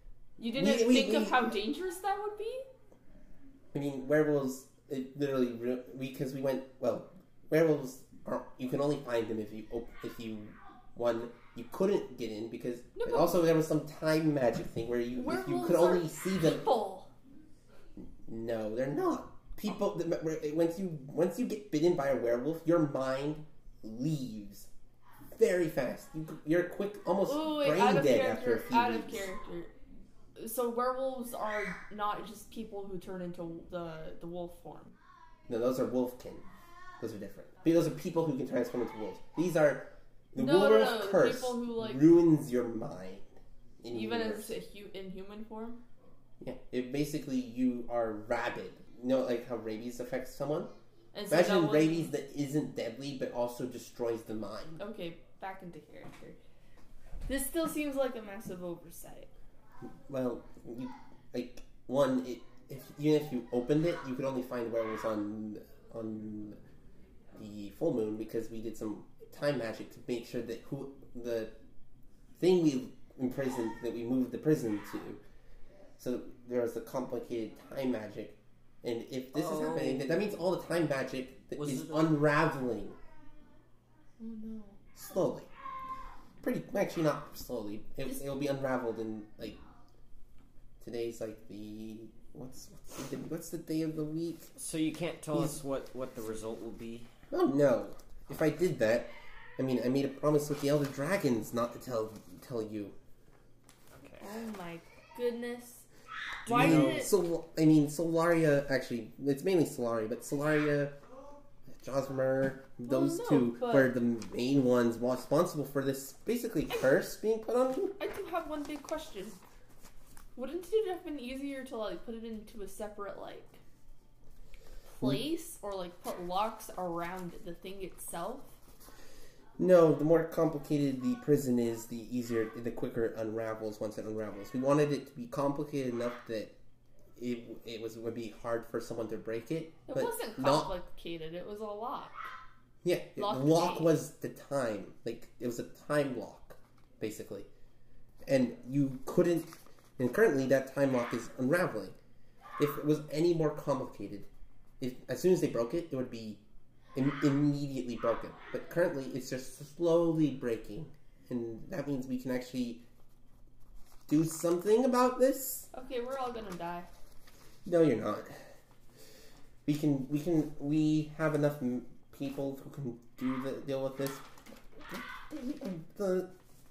You didn't We- we- think we- of how dangerous that would be? I mean, werewolves it literally ru- because we went well. Werewolves are you can only find them if you op- if you one you couldn't get in because No, and but- also there was some time magic thing where you if you Werewolves could only are see them. people. No, they're not people. the- where- Once you once you get bitten by a werewolf, your mind leaves very fast. You, you're quick, almost Ooh, wait, out brain of dead after a character. few Out of weeks. character. So werewolves are not just people who turn into the the wolf form. No, those are wolfkin. Those are different. But those are people who can transform into wolves. These are the No, no, werewolf no, curse people who, like- ruins your mind. in Even your- as a hu- in human form? yeah, it basically you are rabid. You know, like how rabies affects someone. And so Imagine that was- rabies that isn't deadly but also destroys the mind. Okay, back into character. This still seems like a massive oversight. Well, you, like one, it, if even if you opened it, you could only find werewolves on on the full moon because we did some time magic to make sure that who the thing we imprisoned that we moved the prison to. So there was a complicated time magic, and if this is Oh. happening, then that means all the time magic that Was is it a- unraveling Oh no. slowly. Pretty actually not slowly. It, it'll be unraveled in like today's like the what's what's the, what's the day of the week? So you can't tell He's- us what what the result will be. Oh no! If I did that, I mean, I made a promise with the elder dragons not to tell tell you. Okay. Oh my goodness. Do Why you did know- it? Sol- I mean, Solaria actually. It's mainly Solaria, but Solaria, Josmer, those no, two but- were the main ones responsible for this basically curse being put on you. I do have one big question. Wouldn't it have been easier to like put it into a separate like place or like put locks around the thing itself? No, the more complicated the prison is, the easier, the quicker it unravels once it unravels. We wanted it to be complicated enough that it it was would be hard for someone to break it. It but wasn't not- complicated. It was a lock. Yeah, it- Lock the lock gate. was the time. Like it was a time lock, basically, and you couldn't. And currently, that time lock is unraveling. If it was any more complicated, if as soon as they broke it, it would be Im- immediately broken. But currently, it's just slowly breaking, and that means we can actually do something about this. Okay, we're all gonna die. No, you're not. We can, we can, we have enough m- people who can do the deal with this. The